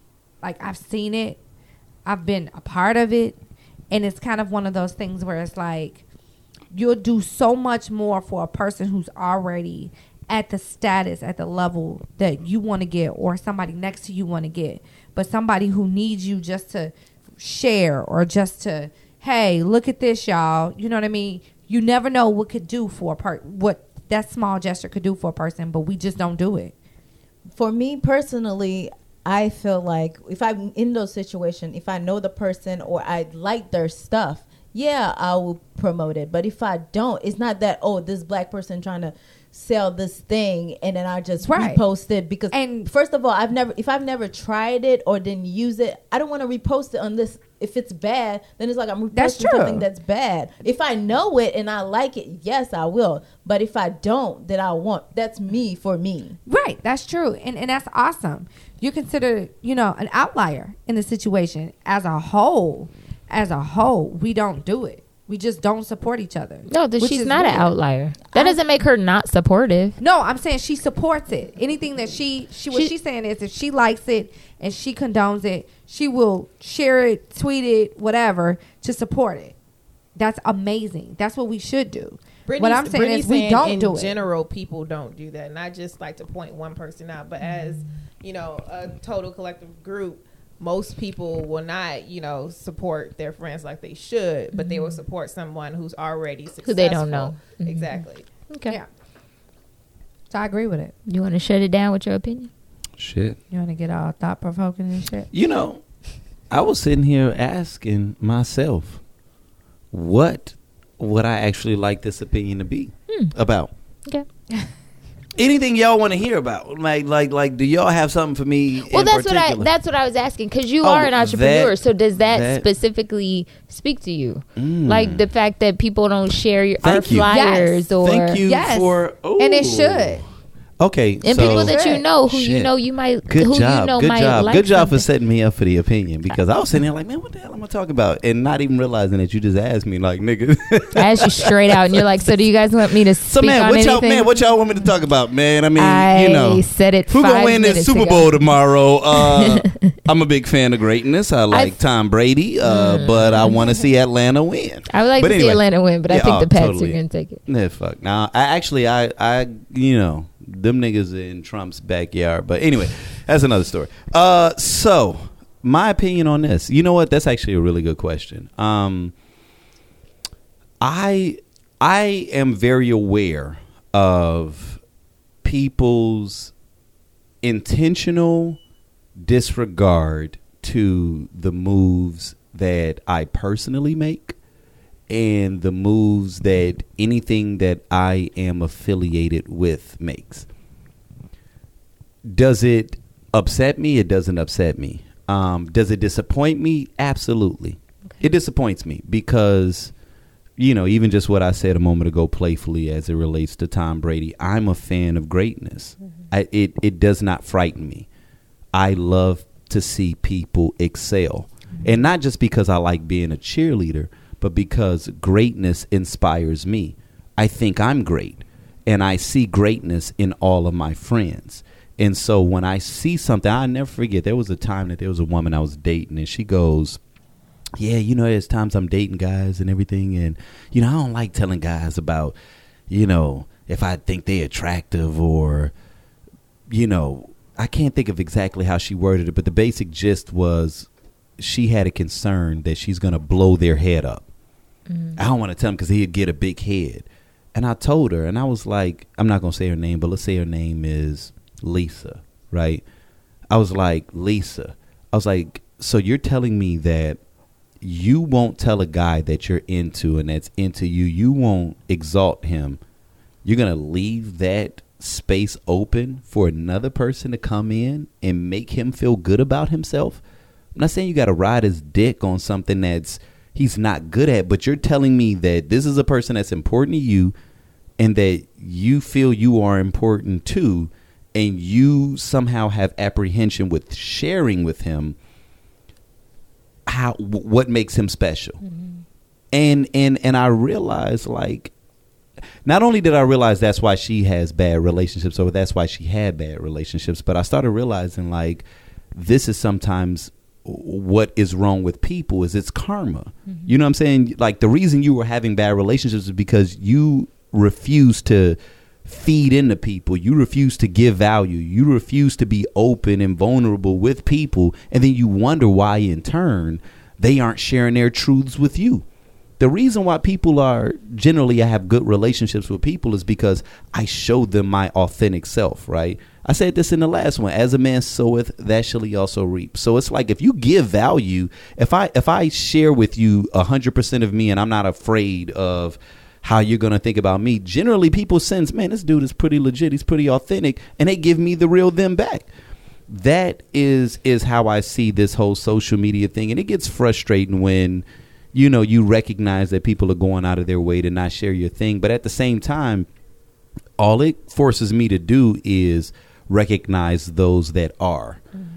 Like I've seen it, I've been a part of it, and it's kind of one of those things where it's like you'll do so much more for a person who's already at the status at the level that you want to get or somebody next to you want to get but somebody who needs you just to share or just to hey look at this y'all you know what i mean you never know what could do for a part what that small gesture could do for a person but we just don't do it For me personally, I feel like if I'm in those situation, if I know the person or I like their stuff, yeah, I will promote it. But if I don't, it's not that oh, this black person trying to sell this thing and then I just Right. repost it because And- first of all, I've never if I've never tried it or didn't use it, I don't want to repost it unless if it's bad, then it's like I'm reposting That's true. something that's bad. If I know it and I like it, yes, I will. But if I don't, then I won't. That's me for me. Right, that's true. And and that's awesome. You're considered, you know, an outlier in the situation as a whole. As a whole, we don't do it. We just don't support each other. No, that which she's is not an weird. outlier. That doesn't make her not supportive. No, I'm saying she supports it. Anything that she she what She- she's saying is if she likes it and she condones it, she will share it, tweet it, whatever to support it. That's amazing. That's what we should do. what I'm saying Brittany's is we saying don't in do it. general, people don't do that. And I just like to point one person out. But as, you know, a total collective group, most people will not, you know, support their friends like they should, but they will Mm-hmm. support someone who's already successful. they don't know. Mm-hmm. Exactly. Okay. Yeah. So I agree with it. You want to shut it down with your opinion? Shit. You want to get all thought provoking and shit. You know, I was sitting here asking myself, what would I actually like this opinion to be about? Hmm. Okay. Anything y'all want to hear about? Like, like, like, do y'all have something for me? Well, in that's what I particular? that's what I was asking because you Oh, are an entrepreneur. that- so does that, that- specifically speak to you? Mm. Like the fact that people don't share your, our Thank you. flyers or Thank you Yes. for. And it ooh. should. Okay. and so, people that you Shit. know who you Shit. know you might Good who job. you know good might job. like good job for something. setting me up for the opinion because I was sitting there like, man, what the hell am I talking about? And not even realizing that you just asked me, like, nigga. I asked you straight out, and you're like, "So do you guys want me to speak so man, on what y'all anything?" man, what y'all want me to talk about, man? I mean, I you know, said it. who gonna five win this minutes Super ago. Bowl tomorrow? Uh, I'm a big fan of greatness. I like Tom Brady, uh, Mm. but I want to see Atlanta win. I would like But to see anyway. Atlanta win, but I Yeah, think oh, the Pats totally. are going to take it. Nah, fuck. Nah, I actually, I, I, you know, them niggas in Trump's backyard. But anyway, that's another story. Uh, so my opinion on this, you know what? That's actually a really good question. Um, I, I am very aware of people's intentional disregard to the moves that I personally make and the moves that anything that I am affiliated with makes. Does it upset me? It doesn't upset me. Um, does it disappoint me? Absolutely. It disappoints me because, you know, even just what I said a moment ago playfully as it relates to Tom Brady, I'm a fan of greatness. I, it, it does not frighten me. I love to see people excel. And not just because I like being a cheerleader, but because greatness inspires me. I think I'm great, and I see greatness in all of my friends. And so when I see something, I never forget. There was a time that there was a woman I was dating, and she goes, yeah, you know, there's times I'm dating guys and everything, and you know, I don't like telling guys about, you know, if I think they attractive or, you know, I can't think of exactly how she worded it, but the basic gist was, she had a concern that she's gonna blow their head up. I don't want to tell him because he'd get a big head. And I told her, and I was like, I'm not gonna say her name, but let's say her name is Lisa, right? I was like, Lisa. I was like, so you're telling me that you won't tell a guy that you're into and that's into you, you won't exalt him. You're going to leave that space open for another person to come in and make him feel good about himself. I'm not saying you got to ride his dick on something that's he's not good at, but you're telling me that this is a person that's important to you and that you feel you are important too and you somehow have apprehension with sharing with him how w- what makes him special and and and i realized like not only did i realize that's why she has bad relationships or that's why she had bad relationships but i started realizing like this is sometimes what is wrong with people is it's karma you know what i'm saying like the reason you were having bad relationships is because you refuse to feed into people. You refuse to give value. You refuse to be open and vulnerable with people. And then you wonder why, in turn, they aren't sharing their truths with you. The reason why people are generally I have good relationships with people is because I show them my authentic self, right? I said this in the last one, as a man soweth, that shall he also reap. So it's like if you give value, if I if I share with you 100% of me and I'm not afraid of how you're gonna think about me. Generally, people sense, man, this dude is pretty legit. He's pretty authentic, and they give me the real them back. That is is how I see this whole social media thing, and it gets frustrating when you know you recognize that people are going out of their way to not share your thing, but at the same time, all it forces me to do is recognize those that are